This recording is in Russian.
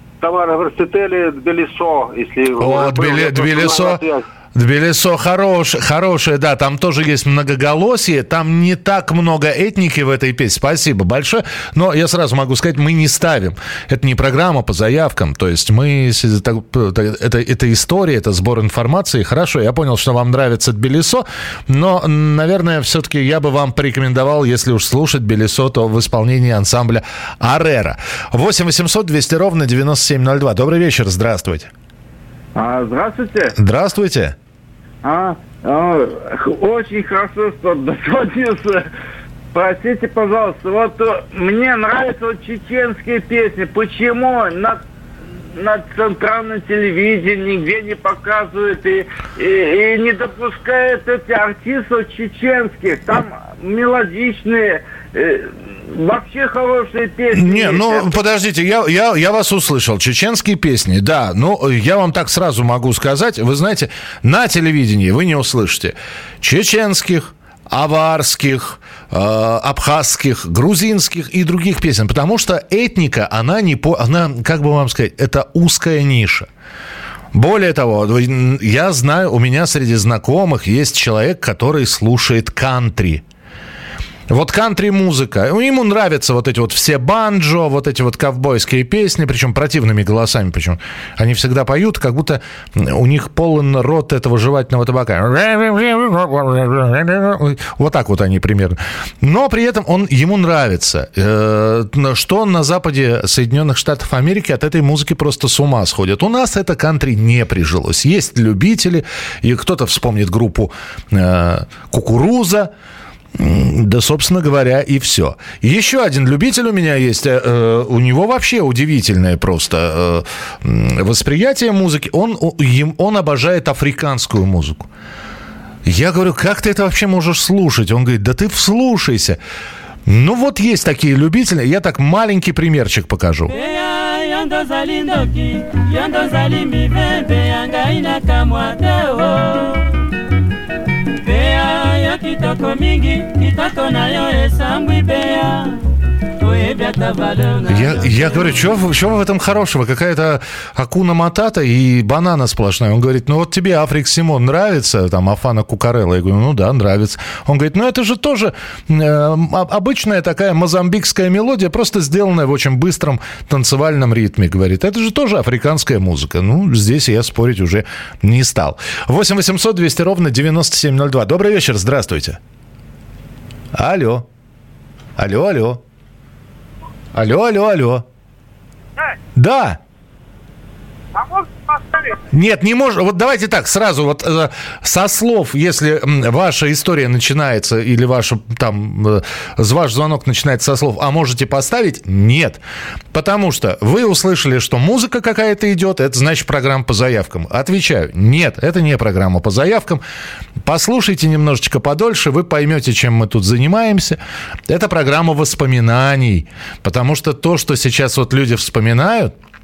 Тамара Верстетели «Тбилисо», если... О, Тбили- Тбилисо. Тбилисо хорош, хорошее, да, там тоже есть многоголосие, там не так много этники в этой песне. Спасибо большое. Но я сразу могу сказать, мы не ставим. Это не программа по заявкам, то есть мы... Это, это история, это сбор информации. Хорошо, я понял, что вам нравится Тбилисо, но, наверное, все-таки я бы вам порекомендовал, если уж слушать Тбилисо, то в исполнении ансамбля Арера. 8 800 200 ровно 9702. Добрый вечер, здравствуйте. А, здравствуйте. Здравствуйте. А, а, очень хорошо, что дозвонился. Простите, пожалуйста, вот э, мне нравятся вот чеченские песни. Почему на, на центральном телевидении нигде не показывают и, и, и не допускают эти артистов чеченских? Там мелодичные, э, вообще хорошие песни. Не, ну подождите, я, я, я вас услышал. Чеченские песни, да. Ну, я вам так сразу могу сказать. Вы знаете, на телевидении вы не услышите чеченских, аварских, э, абхазских, грузинских и других песен, потому что этника, она не по, она, как бы вам сказать, это узкая ниша. Более того, я знаю, у меня среди знакомых есть человек, который слушает кантри. Вот кантри-музыка. Ему нравятся вот эти вот все банджо, вот эти вот ковбойские песни, причем противными голосами. Причем они всегда поют, как будто у них полон рот этого жевательного табака. Вот так вот они примерно. Но при этом он ему нравится. Э, Что на западе Соединенных Штатов Америки от этой музыки просто с ума сходят. У нас это кантри не прижилось. Есть любители, и кто-то вспомнит группу э, «Кукуруза», Да, собственно говоря, и все. Еще один любитель у меня есть. э, э, у него вообще удивительное просто э, восприятие музыки. Он, он обожает африканскую музыку. Я говорю, как ты это вообще можешь слушать? Он говорит, да ты вслушайся. Ну вот есть такие любители. Я так маленький примерчик покажу. Beya kitoko mingi kitoko nayo esambwi beya Я, я говорю, что в этом хорошего? Какая-то акуна матата и банана сплошная. Он говорит, ну вот тебе Африк Симон нравится, там Афана Кукарелла. Я говорю, ну да, нравится. Он говорит, ну это же тоже э, м- обычная такая мозамбикская мелодия, просто сделанная в очень быстром танцевальном ритме. Говорит, это же тоже африканская музыка. Ну, здесь я спорить уже не стал. 8 800 200 ровно 9702. Добрый вечер, здравствуйте. Алло. Алло, алло. Алло, алло, алло. Да. А можно поставить? Нет, не может. Вот давайте так, сразу вот э, со слов, если ваша история начинается или ваша там э, ваш звонок начинается со слов, а можете поставить? Нет, потому что вы услышали, что музыка какая-то идет, это значит программа по заявкам. Отвечаю, нет, это не программа по заявкам. Послушайте немножечко подольше, вы поймете, чем мы тут занимаемся. Это программа воспоминаний, потому что то, что сейчас вот люди вспоминают,